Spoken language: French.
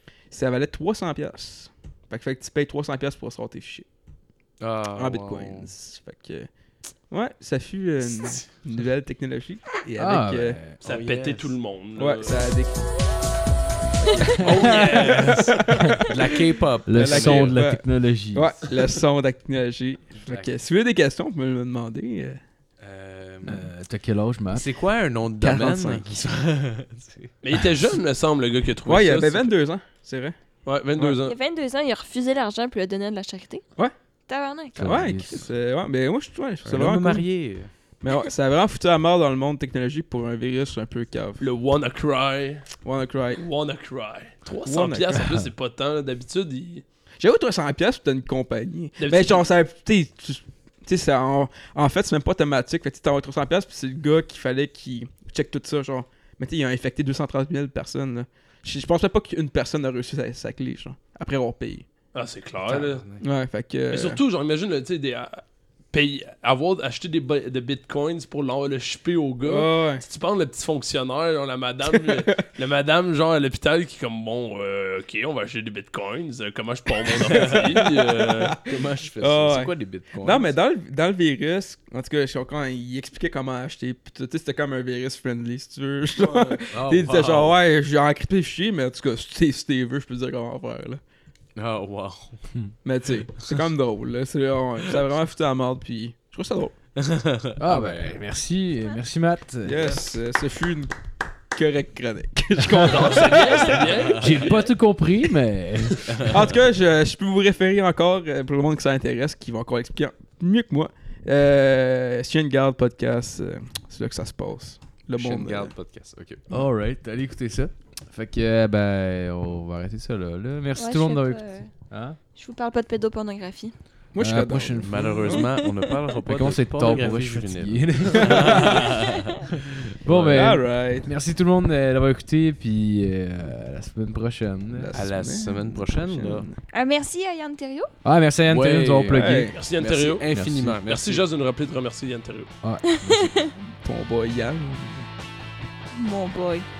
ça valait 300$. piastres. Fait que, fait que tu payes 300$ piastres pour sortir tes fichiers Ah, en wow. bitcoins. Fait que, ouais, ça fut euh, une, une nouvelle technologie. Et Ah, avec. euh, ben, Ça a oh pété yes. tout le monde. ben, là. ouais, ça a déc- De la K-pop. Le la son de la guerre. technologie. Ouais, le son de la technologie. Fait que, Exact. si vous avez des questions, vous pouvez me le demander. euh, Euh, Euh, T'as quel âge, Matt? C'est quoi un nom de 45. domaine Mais il était jeune, me semble, le gars qui a trouvé Ouais, il ça. avait c'est- 22 ans, c'est vrai. Ouais, 22 Il y ans. a 22 ans, il a refusé l'argent puis il a donné de la charité. Ouais. Tabarnak. Ah, ouais, yes. Chris, euh, ouais, mais moi, je trouve ouais, je trouve ça Un vraiment. homme cool. marié. Mais ouais, ça a vraiment foutu à mort dans le monde technologique pour un virus un peu cave. Le Wanna Cry. Wanna cry. Wanna Cry. 300 Wanna piastres, en plus, c'est pas tant. là. D'habitude, il... J'avoue, 300 pièces t'as une compagnie. D'habitude- Mais genre, ça, t'sais, tu sais, ça, en, en fait, c'est même pas thématique. Fait que t'as 300 pièces puis c'est le gars qu'il fallait qu'il check tout ça, genre. Mais tu il a infecté 230 000 personnes, là. Je je pense même pas qu'une personne a reçu sa, sa clé, genre, après avoir payé. Ah, c'est clair, là. Ouais, fait que... Mais surtout, genre, imagine, là, tu sais, des... euh, payer- avoir acheté des, bi- des bitcoins pour l'en- le shipper au gars. euh, Ouais, ouais. Si tu parles le petit fonctionnaire, genre, la madame, le, la madame genre à l'hôpital qui est comme bon, euh, ok, on va acheter des bitcoins, euh, comment je pars mon ordi euh, Comment je fais Ah, ça? ouais. C'est quoi des bitcoins? Non, mais dans le, dans le virus, en tout cas, je sais pas, quand il expliquait comment acheter, pis tu sais, c'était comme un virus friendly, si tu veux. genre. Oh, il disait wow. genre, ouais, j'ai encrypté le fichier, mais en tout cas, si t'es si t'es veux, je peux te dire comment faire, là. Ah, wow. Mais tu sais, c'est quand même drôle, là. C'est on- ça a vraiment foutu à la merde, puis je trouve ça drôle. Ah ben, merci, euh, merci Matt. Yes, euh, ce fut une correcte chronique. Non, c'est bien, c'est bien. J'ai pas tout compris, mais... en tout cas, je, je peux vous référer encore, euh, pour le monde qui s'intéresse, qui va encore expliquer mieux que moi. Euh, Chien de garde podcast, euh, c'est là que ça se passe. Le Chaîne monde. euh, Garde podcast. Ok. Alright, allez écouter ça. Fait que, euh, ben, on va arrêter ça là. là. Merci Ouais, tout le monde je sais d'avoir pas, écouté. Hein? euh, Je vous parle pas de pédopornographie. euh, moi, je À suis la prochaine fois. Malheureusement, on ne parlera Fait pas qu'on de c'est tard pour moi, je suis pornographie juvénile. fatigué. bon, ben, Alright. merci tout le monde euh, d'avoir écouté, puis euh, à la semaine prochaine. À la semaine prochaine, là. Ah, merci à Yann Thériault. Ah, merci à Yann Ouais. Taylor de t'avoir plugué. Hey, Merci Yann Merci Terrio. infiniment. Merci, Merci Jazz de nous rappeler de remercier Yann Terrio. Ouais. ton boy Yann, Mon boy.